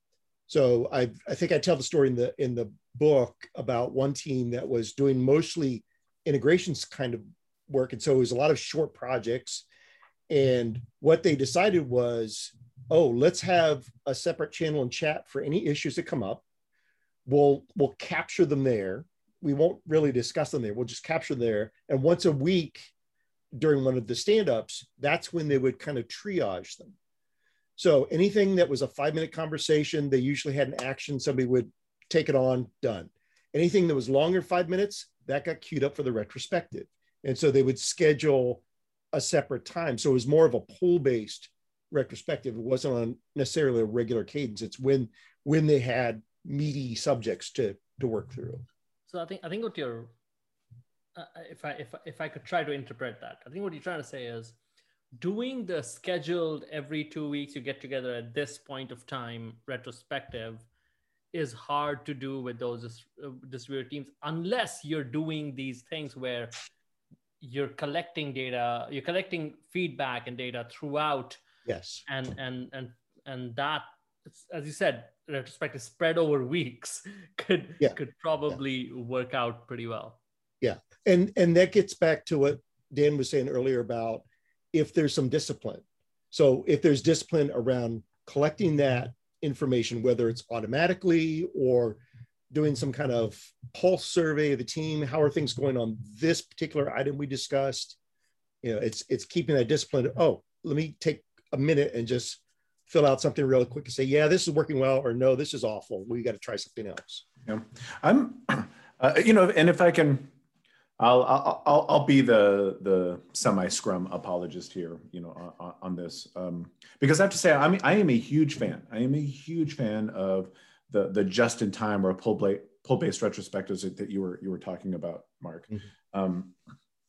So I, I think I tell the story in the in the book about one team that was doing mostly integrations kind of work, and so it was a lot of short projects. And what they decided was, oh, let's have a separate channel and chat for any issues that come up. We'll we'll capture them there, we won't really discuss them there. We'll just capture there. And once a week during one of the stand-ups, that's when they would kind of triage them. So anything that was a five-minute conversation, they usually had an action, somebody would take it on, done. Anything that was longer five minutes, that got queued up for the retrospective. And so they would schedule a separate time. So it was more of a pull-based retrospective. It wasn't on necessarily a regular cadence. It's when when they had meaty subjects to to work through. So I think I think what you're, uh, if I if if I could try to interpret that, I think what you're trying to say is, doing the scheduled every two weeks you get together at this point of time retrospective is hard to do with those uh, distributed teams unless you're doing these things where you're collecting data you're collecting feedback and data throughout yes and and and and that as you said retrospective spread over weeks could yeah. could probably yeah. work out pretty well. Yeah, and and that gets back to what Dan was saying earlier about if there's some discipline. So if there's discipline around collecting that information, whether it's automatically or doing some kind of pulse survey of the team, how are things going on this particular item we discussed? You know, it's it's keeping that discipline. Oh, let me take a minute and just fill out something really quick and say, yeah, this is working well, or no, this is awful. We got to try something else. Yeah, I'm, uh, you know, and if I can, I'll, I'll, I'll be the, the semi scrum apologist here, you know, on, on this, um, because I have to say, I mean, I am a huge fan. I am a huge fan of the, the just in time or pull play, pull based retrospectives that, you were, you were talking about, Mark. Mm-hmm. Um,